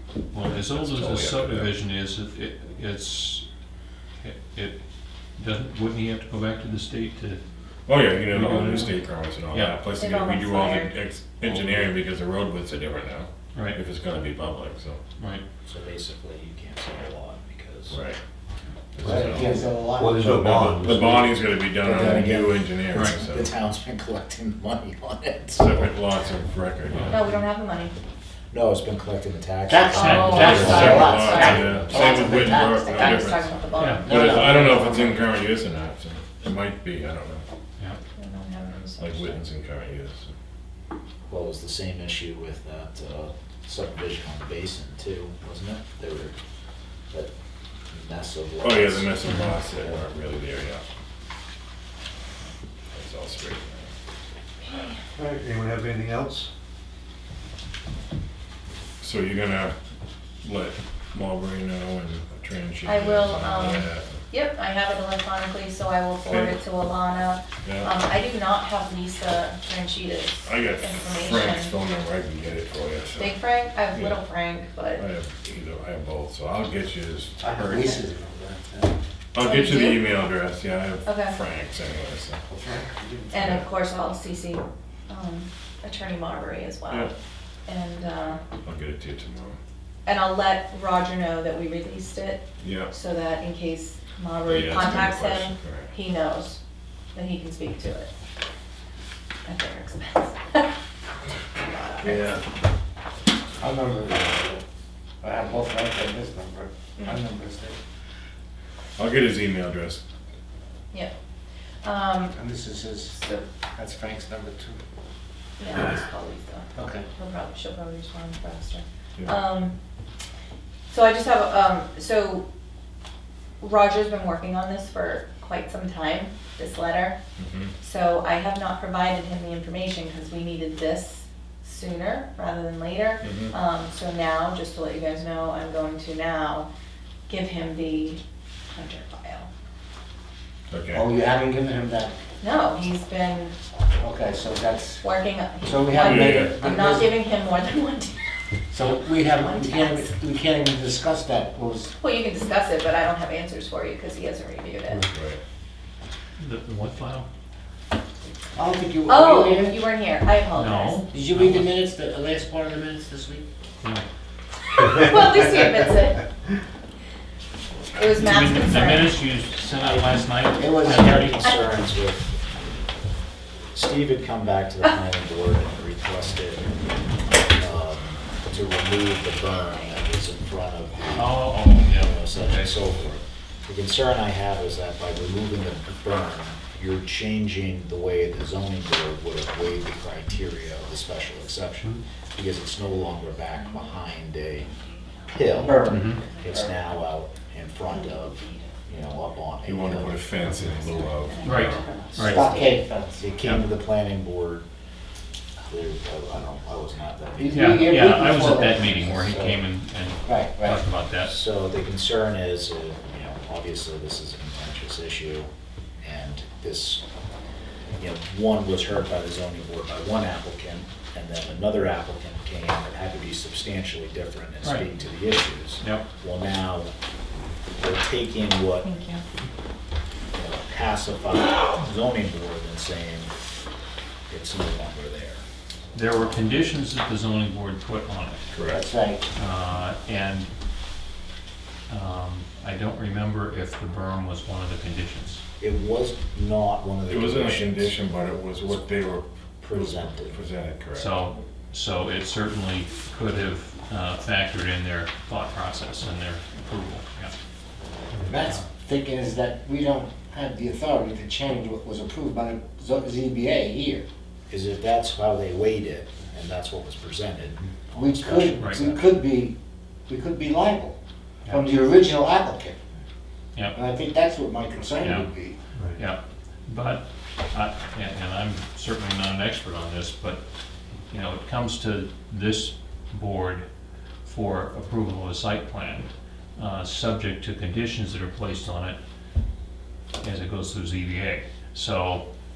but- Well, as old as the That's totally up to them. subdivision is, it- it, it's, it- it, doesn't, wouldn't he have to go back to the state to? Oh, yeah, you know, all the new state permits and all Yeah. that, plus They've you know, all we been do all fired. the ex- engineering because the road widths are different now, Right, if it's gonna be public, so. right. So basically, you can't sell a lot because. Right. Right, yeah, so a lot. Well, there's no bond. The bonding's gonna be done But on then the again- new engineering, Right. The so town's been collecting the money on it. so- separate lots of record. No, we don't have the money. No, it's been collecting the taxes. Tax- Oh, tax- Separate sorry. lots, Sorry. yeah. Same with I thought Wittenberg, no you were talking difference. about the Yeah. bond. But if- I don't know if it's in current use or not, so it might be, I don't know, Yeah. We don't have it in the like section. Witten's in current use. Well, it was the same issue with that uh, subdivision on the basin too, wasn't it? They were, that mess of lots. Oh, yeah, the missing lots that weren't really there yet. That's all straight. All right, anyone have anything else? So you're gonna let Marbury know and Transhy. I will, and all um, that, Yep, I have it electronically, so I will forward it Okay. to Alana. Um, Yeah, I do not have Lisa Franchida's I got Frank's information. phone number, I can get it for you, so. Big Frank, I have Yeah. Little Frank, I but have either, I have both, so I'll get you his, I have or- Lisa's number, that's it. I'll get you Oh, the you do? email address, yeah, I Okay. have Frank's anyway, so. and of course I'll CC um, Attorney Marbury as well. Yeah. And uh, I'll get it to you tomorrow. and I'll let Roger know that we released it Yeah. so that in case Marbury Yeah, that's a good contacts him, question, right. he knows that he can speak to it at their expense. Yeah. I remember, that. I have both my and this number, my number is there, I'll get his email address. Yep. Um, and this is his, so, that's Frank's number too. yeah, it's probably the, Okay. he'll probably, she'll probably respond faster. Yeah. Um, so I just have, um, so Roger's been working on this for quite some time, this letter. Mhm. So I have not provided him the information because we needed this sooner rather than later. Mhm. Mm-hmm. Um, so now, just to let you guys know, I'm going to now give him the Hunter file. Oh, Okay. you haven't given him that, No, he's been okay, so that's, working. so we haven't made it. I'm not giving him more than one. day. So we haven't, we can't, we can't even discuss that, what was, Well, you can discuss it, but I don't have answers for you because he hasn't reviewed it. Right. The, the what file? I don't think you, were Oh, you here? you weren't here. I apologize. No. Did you read the minutes, the last part of the minutes this week? No. Well, at least he admits it. It was Matt's The concern. minutes you sent out last night? It was I had concerns with, Steve had come back to the planning board and requested um, to remove the burn that was in front of the Oh, oh, you yeah. know, such and so forth. The concern I have is that by removing the burn, you're changing the way the zoning board would have weighed the criteria of the special exception, because it's no longer back behind a hill. Mm-hmm. Burn. It's now out in front of, you know, up on a You want to put a hill. fence in lieu of. uh, Right, right. Stockade fence. It came to the planning board, there, I don't, I was not that. You- Yeah, you- yeah, I was at that before- meeting where he came and, and Right, right. talked about that. So the concern is, uh, you know, obviously this is a contentious issue, and this, you know, one was heard by the zoning board by one applicant, and then another applicant came that had to be substantially different in speaking Right. to the issues. Yep. Well, now, they're taking what you know, Thank you. pacified the zoning board and saying, it's no longer there. There were conditions that the zoning board put on it. Correct. That's right. Uh, And um, I don't remember if the berm was one of the conditions. It was not one of the It wasn't a conditions. condition, but it was what they were. Presented. Presented, correct. So, so it certainly could have uh, factored in their thought process and their approval, yeah. That's thinking is that we don't have the authority to change what was approved by the zo- ZBA here. is if that's how they weighed it, and that's what was presented. We could, Right. we could be, we could be liable from the original applicant. Yeah, And I think that's what my concern would be. yeah. But, I- and and I'm certainly not an expert on this, but, you know, it comes to this board for approval of a site plan, uh, subject to conditions that are placed on it as it goes through ZBA. So